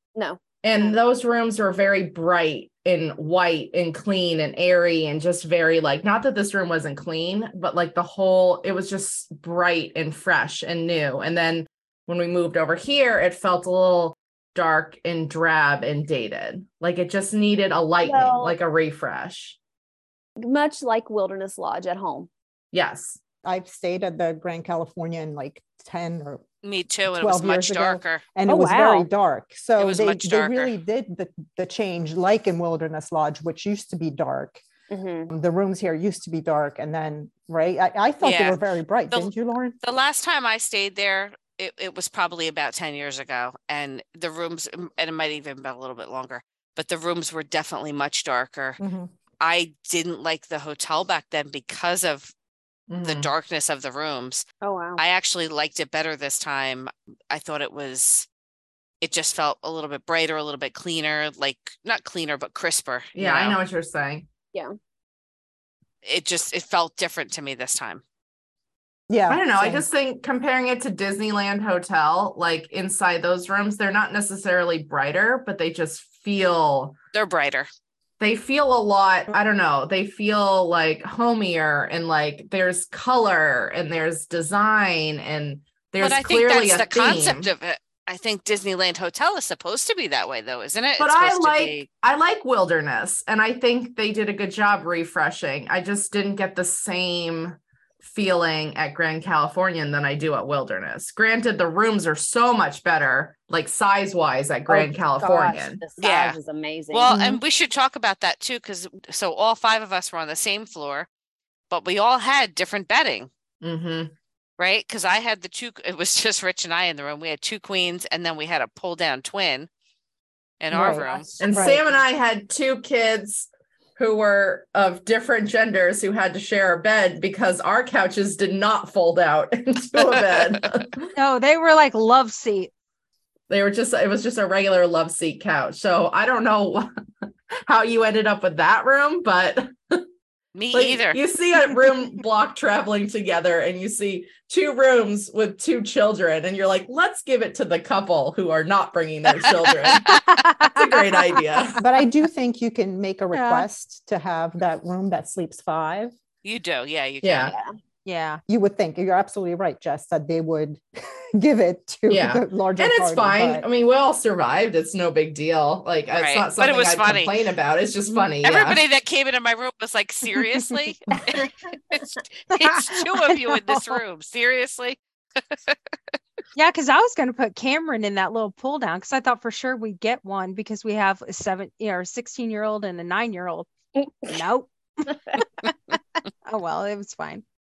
No. And No. those rooms were very bright and white and clean and airy and just very like not that this room wasn't clean, but like the whole it was just bright and fresh and new. And then when we moved over here, it felt a little dark and drab and dated. Like it just needed a lightning, Well- like a refresh. Much like Wilderness Lodge at home. Yes. I've stayed at the Grand California in like 10 or Me too. And it was 12 much years ago. darker. and Oh, it was wow. very dark. So was they, much they darker. really did the, the change, like in Wilderness Lodge, which used to be dark. Mhm. The rooms here used to be dark. And then, right? I, I thought Yeah. they were very bright, The- didn't you, Lauren? The last time I stayed there, it, it was probably about 10 years ago. And the rooms, and it might even been a little bit longer, but the rooms were definitely much darker. Mhm. I didn't like the hotel back then because of the Mhm. darkness of the rooms. Oh wow. I actually liked it better this time. I thought it was, it just felt a little bit brighter, a little bit cleaner, like not cleaner, but crisper. you Yeah, I know what you're saying. It just, it felt different to me this time. Yeah. I don't know. I same. just think comparing it to Disneyland Hotel, like inside those rooms, they're not necessarily brighter, but they just feel They're brighter. they feel a lot i don't know they feel like homier and like there's color and there's design and there's but I think clearly that's the a theme. concept of it. I think Disneyland Hotel is supposed to be that way, though, isn't it? but It's i supposed to like be- i like wilderness and i think they did a good job refreshing i just didn't get the same feeling at grand californian than i do at wilderness granted the rooms are so much better like size wise at grand Gosh, californian the size Yeah. is amazing. well, Mm-hmm. Mhm. and we should talk about that too, because so all five of us were on the same floor, but we all had different bedding, hmm right? Because I had the two. It was just Rich and I in the room. We had two queens, and then we had a pull down twin in our Right. room. And Right. Sam and I had two kids who were of different genders who had to share a bed because our couches did not fold out into a bed. No, Oh, they were like love seat. they were just it was just a regular love seat couch. So I don't know how you ended up with that room, but Me like, either. you see a room block traveling together and you see two rooms with two children and you're like, let's give it to the couple who are not bringing their children. It's a great idea. but I do think you can make a Yeah. request to have that room that sleeps five. You do, yeah. You can. Yeah. yeah. yeah. You would think you're absolutely right, Jess, that they would give it to Yeah. the larger and it's party, fine. but- I mean, we all survived. It's no big deal. Like Right. it's not But it something was I funny. complain about. It's just funny. Everybody that came into my room was like, seriously? it's, it's two I of you in this know. room. Seriously? Yeah, because I was going to put Cameron in that little pull down because I thought for sure we'd get one because we have a seven, you know, a 16 year old and a nine year old. nope. oh, well, it was fine.